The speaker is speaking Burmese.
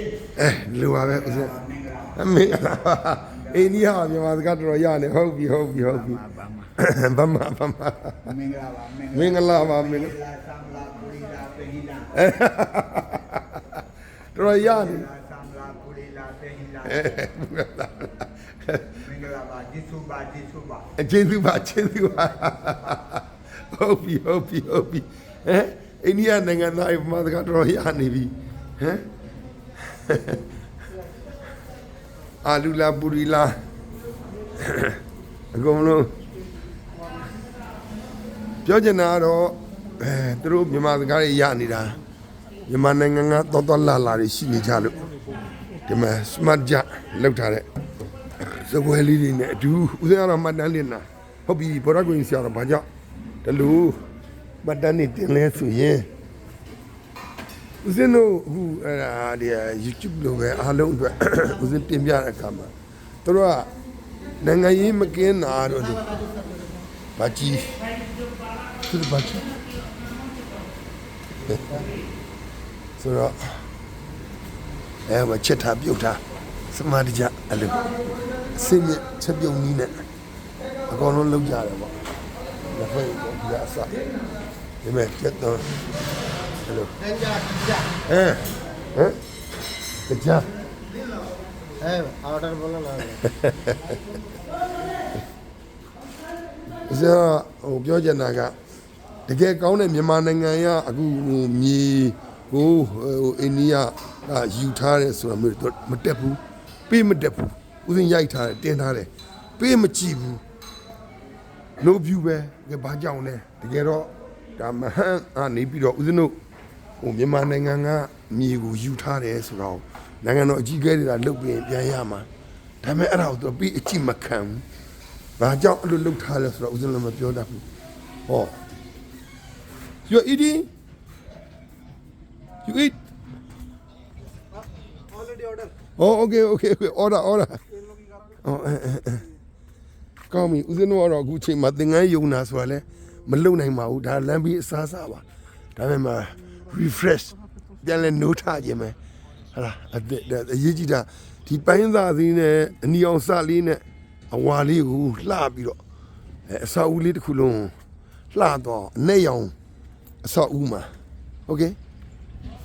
အဲလူပါပဲဦးစင်းအမင်္ဂလာပါအိန္ဒိယမြန်မာစကားတော်တော်ရနေဟုတ်ပြီဟုတ်ပြီဟုတ်ပြီဗမာဗမာမင်္ဂလာပါမင်္ဂမင်္ဂလာပါမင်္ဂလာလာသံလာပူရီလာပေဟီလာ တော်တော်ရနေသံလာပူရီလာပေဟီလာမင်္ဂလာပါဂျေဆုပါဂျေဆုပါအကျေးဇူးပါအကျေးဇူးပါဟုတ်ပြီဟုတ်ပြီဟုတ်ပြီဟမ်အိန္ဒိယနိုင်ငံသားဗမာစကားတော်တော်ရနေပြီဟမ်အာလူလာပူရီလာအကုန်လုံးပြောချင်တာကတော့အဲသူတို့မြန်မာစကားတွေရနေတာ မြန်မာနိုင်ငံကတော်တော်လာလာတွေရှိနေကြလို့ဒီမှာ smart ကြလောက်ထားတဲ့စပွဲလေးတွေနဲ့အတူဦးဇင်းကတော့မှတ်တမ်းတင်တာဟုတ်ပြီဘောရကွင်ဆရာတော်ဘာကြောင့်တလူမှတ်တမ်းနေတင်လဲဆိုရင်ဦးဇင်းတို့အခုအဲ့ဒါဒီ YouTube လိုပဲအားလုံးအတွက်ဦးဇင်းတင်ပြတဲ့အခါမှာသူတို့ကနိုင်ငံရေးမကင်းတာတော့လေဘာကြီးသူတို့ဘာကြီး ဆိုတော့အဲမချက်ထားပြုတ်ထားစမာတိကြအဲ့လိုအစင်းမြချက်ပြုံနီးနဲ့အကောင်လုံးလောက်ကြတယ်ပေါ့လက်ဖက်ပေါ့ဒီအစဒီမဲ့ကျက်တော့ဟယ်လိုတန်ကြကြအဲဟမ်ကြာအဲအော်ဒါဘောလာလာဇာဟိုပြောချင်တာကတကယ်ကောင်းတဲ့မြန်မာနိုင်ငံရအခုဟိုမြေ ဟိုဟိုအိန္ဒိယကယူထားတယ်ဆိုတာမျိုးတော့မတက်ဘူးပေးမတက်ဘူးဥစဉ်ရိုက်ထားတယ်တင်ထားတယ်ပေးမကြည့်ဘူး no view ပဲကဲဘာကြောင့်လဲတကယ်တော့ဒါမဟန်အနေပြီးတော့ဦးဇင်းတို့ဟိုမြန်မာနိုင်ငံကမြေကိုယူထားတယ်ဆိုတော့နိုင်ငံတော်အကြီးအကဲတွေကလုတ်ပြီးပြန်ရမှာဒါပေမဲ့အဲ့ဒါကိုသူပြီးအကြည့်မခံဘူးဘာကြောင့်အဲ့လိုလုတ်ထားလဲဆိုတော့ဦးဇင်းလည်းမပြောတတ်ဘူးဟော you eating You eat? Already order. Oh, okay, okay, okay. Order, order. Oh, eh, eh, eh. ကောင်းပြီဦးဇင်းတို့ကတော့အခုချိန်မှာသင်္ကန်းယုံနာဆိုတာလဲမလုံနိုင်ပါဘူးဒါလမ်းပြီးအစားစားပါဒါပေမဲ့ refresh ပြန်လဲနိုးထခြင်းပဲဟာလားအရေးကြီးတာဒီပိုင်းသားသေးနဲ့အနီအောင်စလေးနဲ့အဝါလေးကိုလှပြီးတော့အဲအဆောက်အဦလေးတစ်ခုလုံးလှတော့အနဲ့ရောင်အဆောက်အဦမှာโอเค